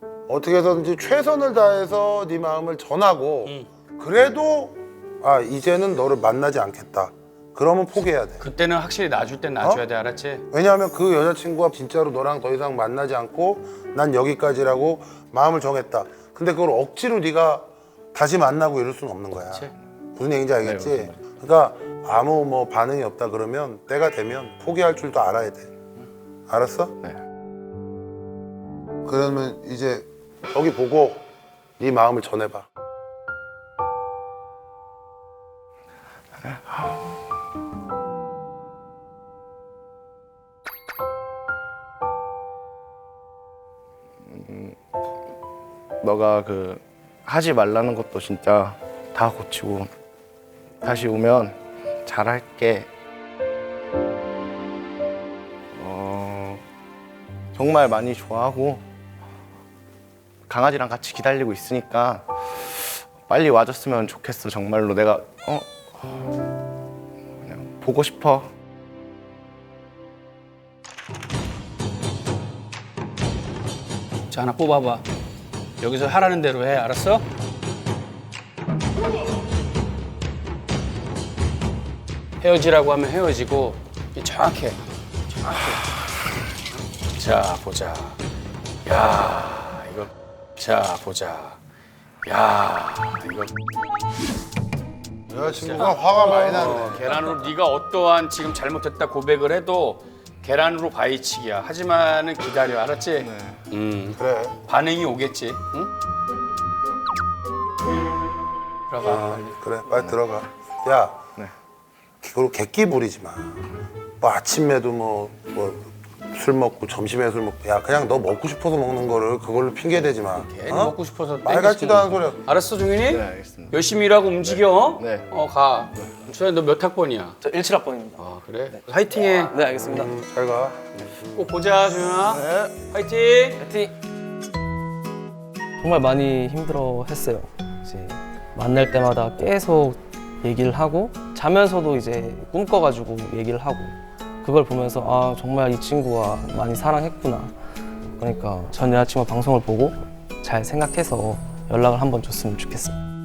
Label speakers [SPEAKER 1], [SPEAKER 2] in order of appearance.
[SPEAKER 1] 어떻게 해서든지 최선을 다해서 네 마음을 전하고 그래도 아 이제는 너를 만나지 않겠다. 그러면 포기해야 돼.
[SPEAKER 2] 그때는 확실히 놔줄 땐 놔줘야 돼 알았지?
[SPEAKER 1] 왜냐하면 그 여자친구가 진짜로 너랑 더 이상 만나지 않고 난 여기까지라고 마음을 정했다. 근데 그걸 억지로 네가 다시 만나고 이럴 수는 없는 거야.
[SPEAKER 2] 그치.
[SPEAKER 1] 무슨 얘기인지 알겠지?
[SPEAKER 3] 네,
[SPEAKER 1] 그러니까 아무 뭐 반응이 없다 그러면 때가 되면 포기할 줄도 알아야 돼. 알았어?
[SPEAKER 3] 네.
[SPEAKER 1] 그러면 이제 여기 보고 네 마음을 전해봐.
[SPEAKER 3] 너가 그 하지 말라는 것도 진짜 다 고치고 다시 오면 잘할게. 어, 정말 많이 좋아하고 강아지랑 같이 기다리고 있으니까 빨리 와줬으면 좋겠어. 정말로 내가 어 그냥 보고 싶어.
[SPEAKER 2] 자 하나 뽑아봐 여기서 하라는 대로 해 알았어? 헤어지라고 하면 헤어지고 정확해 정확해 자 보자 야 이거 자 보자 야 이거
[SPEAKER 1] 여자친구가 화가 많이 났네.
[SPEAKER 2] 어, 계란으로 네가 어떠한 지금 잘못했다 고백을 해도 계란으로 바위치기야 하지만은 기다려 알았지? 음
[SPEAKER 1] 그래.
[SPEAKER 2] 반응이 오겠지 응? 들어가.
[SPEAKER 1] 아,
[SPEAKER 2] 빨리.
[SPEAKER 1] 그래 빨리 들어가 야
[SPEAKER 3] 네.
[SPEAKER 1] 그걸 객기 부리지 마뭐 아침에도 뭐 뭐 술 먹고 점심에 술 먹고 야 그냥 너 먹고 싶어서 먹는 거를 그걸로 핑계 대지 마
[SPEAKER 2] 괜히
[SPEAKER 1] 어?
[SPEAKER 2] 먹고 싶어서
[SPEAKER 1] 말 같지도 않은 소리
[SPEAKER 2] 알았어 종윤이?
[SPEAKER 3] 네, 알겠습니다.
[SPEAKER 2] 열심히 일하고 움직여.
[SPEAKER 3] 네.
[SPEAKER 2] 어 가. 주현 너몇 학번이야?
[SPEAKER 4] 저 17학번입니다.
[SPEAKER 2] 아 그래? 화이팅해.
[SPEAKER 4] 네, 알겠습니다.
[SPEAKER 1] 잘가
[SPEAKER 2] 꼭 보자 주현아.
[SPEAKER 3] 네.
[SPEAKER 2] 화이팅.
[SPEAKER 4] 파이팅! 정말 많이 힘들어 했어요. 이제 만날 때마다 계속 얘기를 하고 자면서도 이제 꿈꿔가지고 얘기를 하고 그걸 보면서 아 정말 이 친구가 많이 사랑했구나. 그러니까 전 여자친구 방송을 보고 잘 생각해서 연락을 한번 줬으면 좋겠습니다.